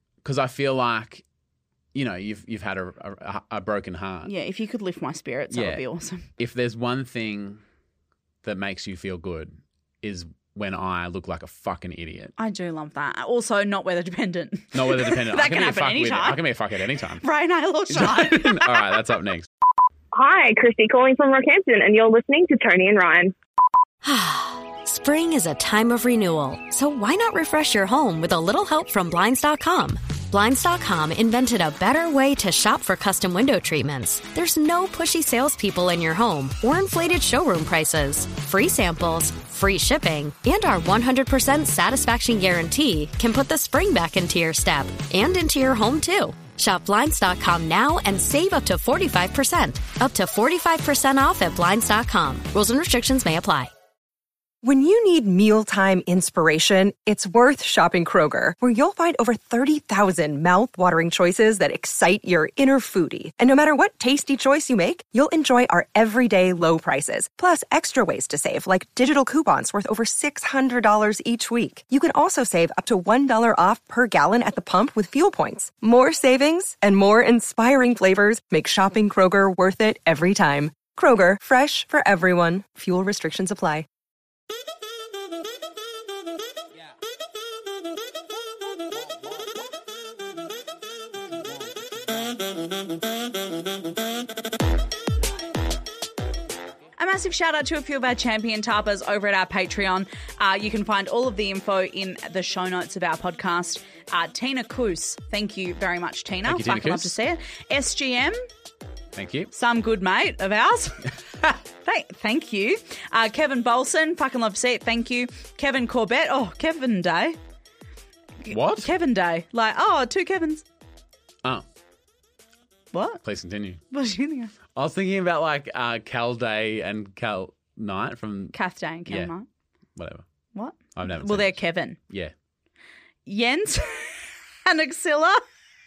because I feel like, you know, you've you've had a a, a broken heart. yeah, if you could lift my spirits, that Yeah. would be awesome. If there's one thing that makes you feel good, is when I look like a fucking idiot. I do love that. Also, not weather dependent. Not weather dependent. That I can, be can a happen fuck with it. anytime. I can be a fuck at any time. Rain, hail, or All shine. right, that's up next. Hi, Christy calling from Rockhampton, and you're listening to Tony and Ryan. Spring is a time of renewal, so why not refresh your home with a little help from Blinds.com? Blinds.com invented a better way to shop for custom window treatments. There's no pushy salespeople in your home or inflated showroom prices. Free samples, free shipping, and our 100% satisfaction guarantee can put the spring back into your step and into your home too. Shop Blinds.com now and save up to 45%. Up to 45% off at Blinds.com. Rules and restrictions may apply. When you need mealtime inspiration, it's worth shopping Kroger, where you'll find over 30,000 mouthwatering choices that excite your inner foodie. And no matter what tasty choice you make, you'll enjoy our everyday low prices, plus extra ways to save, like digital coupons worth over $600 each week. You can also save up to $1 off per gallon at the pump with fuel points. More savings and more inspiring flavors make shopping Kroger worth it every time. Kroger, fresh for everyone. Fuel restrictions apply. A massive shout out to a few of our champion tarpers over at our Patreon. Uh, you can find all of the info in the show notes of our podcast. Uh, Tina Coos, thank you very much, Tina. Thank you, Tina Fucking love Koos. to see it. SGM, Thank you. some good mate of ours. thank, thank you. Uh, Kevin Bolson, fucking love to see it. Thank you. Kevin Corbett. Oh, Kevin Day. What? Kevin Day. Like, oh, two Kevins. oh, What? please continue. What do you think of? I was thinking about like uh, Cal Day and Cal Night from Kath Day and Kevin Yeah. Knight. whatever. What? I've never. Well, seen they're it. Kevin. yeah. Jens and Axilla.